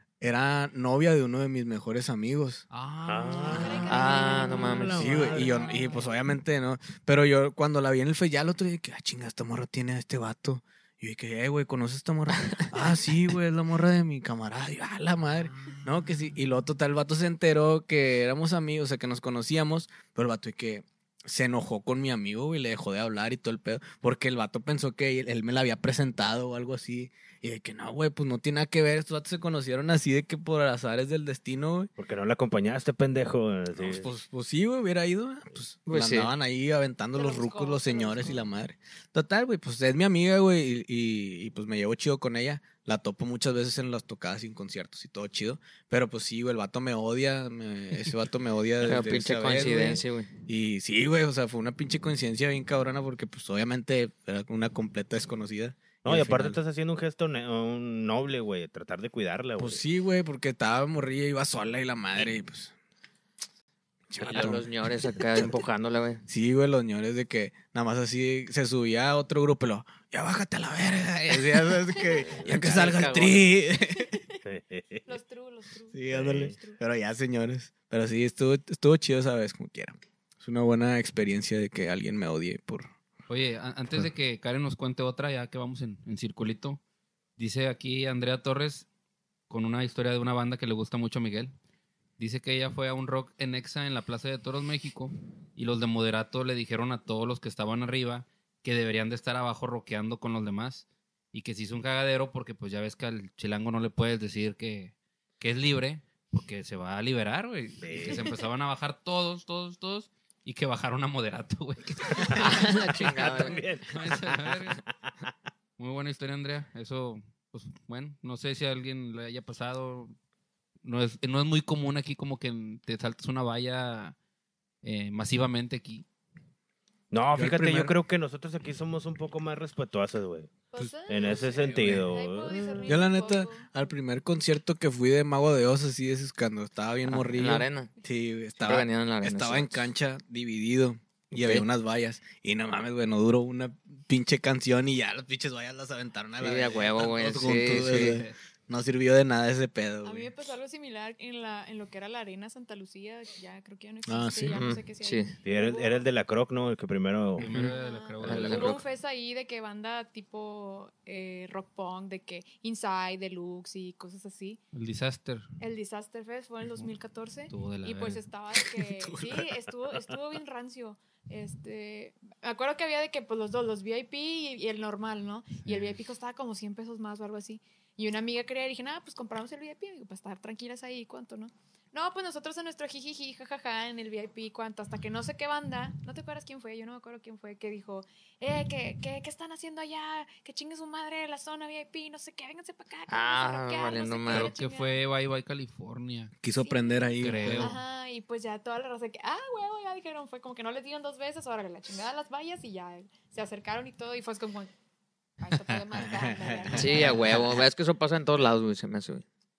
era novia de uno de mis mejores amigos. Ah. Ah, no mames. Sí, güey, y, yo, y pues obviamente no. Pero yo cuando la vi en el fe, ya el otro día, que, ah, chinga, esta morra tiene a este vato. Y yo dije, eh, güey, ¿conoces a esta morra? ah, sí, güey, es la morra de mi camarada. Y yo, ah, la madre. No, que sí. Y luego total, el vato se enteró que éramos amigos, o sea, que nos conocíamos. Pero el vato, y que se enojó con mi amigo, güey, le dejó de hablar y todo el pedo. Porque el vato pensó que él, él me la había presentado o algo así. Y de que no, güey, pues no tiene nada que ver. Estos vatos se conocieron así de que por azares del destino, güey. Porque no la acompañaste, pendejo. así. Pues, pues, pues sí, güey, hubiera ido. ¿verdad? Pues, Pues la sí. andaban ahí aventando Se los lo buscó, rucos, los se lo señores y buscó. la madre. Total, güey, pues es mi amiga, güey, y, y- y, pues me llevo chido con ella. La topo muchas veces en las tocadas y en conciertos y todo chido. Pero pues sí, güey, el vato me odia. me- ese vato me odia Pero desde pinche esa vez, güey. coincidencia, güey. y sí, güey, o sea, fue una pinche coincidencia bien cabrona porque pues obviamente era una completa desconocida. no, al y aparte final- estás haciendo un gesto ne- un noble, güey. Tratar de cuidarla, güey. Pues sí, güey, porque estaba morrilla, iba sola y la madre y pues... Y a los señores acá empujándole, güey. Sí, güey, los señores de que nada más así se subía a otro grupo y lo, ya bájate a la verga. Y así, ya sabes que, ya que Ya salga el cagó. tri. Los true, los true. Sí, ándale. Los true. Pero ya, señores. Pero sí, estuvo, estuvo chido esa vez, como quiera. Es una buena experiencia de que alguien me odie por... Oye, a- antes de que Karen nos cuente otra, ya que vamos en, en circulito, dice aquí Andrea Torres con una historia de una banda que le gusta mucho a Miguel. Dice que ella fue a un rock en Exa en la Plaza de Toros, México, y los de Moderato le dijeron a todos los que estaban arriba que deberían de estar abajo rockeando con los demás y que se hizo un cagadero porque pues ya ves que al chilango no le puedes decir que, que es libre porque se va a liberar, güey. Y Que se empezaban a bajar todos, todos, todos y que bajaron a Moderato, güey. la chingada, güey. También. No, esa verga. Muy buena historia, Andrea. Eso, pues, bueno, no sé si a alguien le haya pasado. No es, no es muy común aquí como que te saltas una valla eh, masivamente aquí. No, Yo el fíjate, yo primero. creo que nosotros aquí somos un poco más respetuosos, güey. Pues, ah, En no ese sé, sentido. ahí puedo güey. discernir Yo la un neta, poco. al primer concierto que fui de Mago de Oz, así es cuando estaba bien Ah, morrido. En la arena. Sí, güey, Siempre estaba, venían en la arena. estaba sí. en cancha dividido y había Ok. unas vallas. Y no mames, güey, no duró una pinche canción y ya las pinches vallas las aventaron a la Sí, a verga, huevo, todos güey, Eh, sí, juntos, sí. güey. No sirvió de nada ese pedo, A mí me güey. pasó algo similar en, la, en lo que era la Arena Santa Lucía. Ya creo que ya no existe. Ah, sí. Ya no sé Ujú, qué sea. Mm, Sí. Sí, Uh. era, el- era el de la Croc, ¿no? El que primero. Primero era de la Ah, Creu- Era de la hubo Creu- un fest ahí de que banda tipo eh, rock punk, de que Inside, Deluxe y cosas así. El disaster. El Disaster Fest fue en el 2014. Estuvo de la Y pues verga. estaba de que sí, estuvo, estuvo bien rancio. Este, me acuerdo que había de que pues los dos, los VIP y, y el normal, ¿no? Y el Sí. VIP costaba como 100 pesos más o algo así. Y una amiga quería, y dije, nada, pues compramos el VIP, digo, para estar tranquilas ahí, ¿cuánto, no? No, pues nosotros en nuestro jijiji, jajaja, en el VIP, ¿cuánto? Hasta que no sé qué banda, ¿no te acuerdas quién fue? Yo no me acuerdo quién fue, que dijo, eh, ¿qué, qué, qué están haciendo allá? Que chingue su madre la zona VIP, no sé qué, vénganse para acá. que Ah, vamos a rockear, valiendo sé qué, madre. Creo la que chingada". fue Bye Bye California. Quiso Sí. aprender ahí. güey. Creo. Ajá, y pues ya toda la raza que, ah, huevo, ya dijeron, fue como que no les dieron dos veces, ahora la chingada a las vallas y ya se acercaron y todo, y fue como, "Ah, esto puede más banda, ya". Sí, a huevo. Es que eso pasa en todos lados, güey. Se me hace, güey.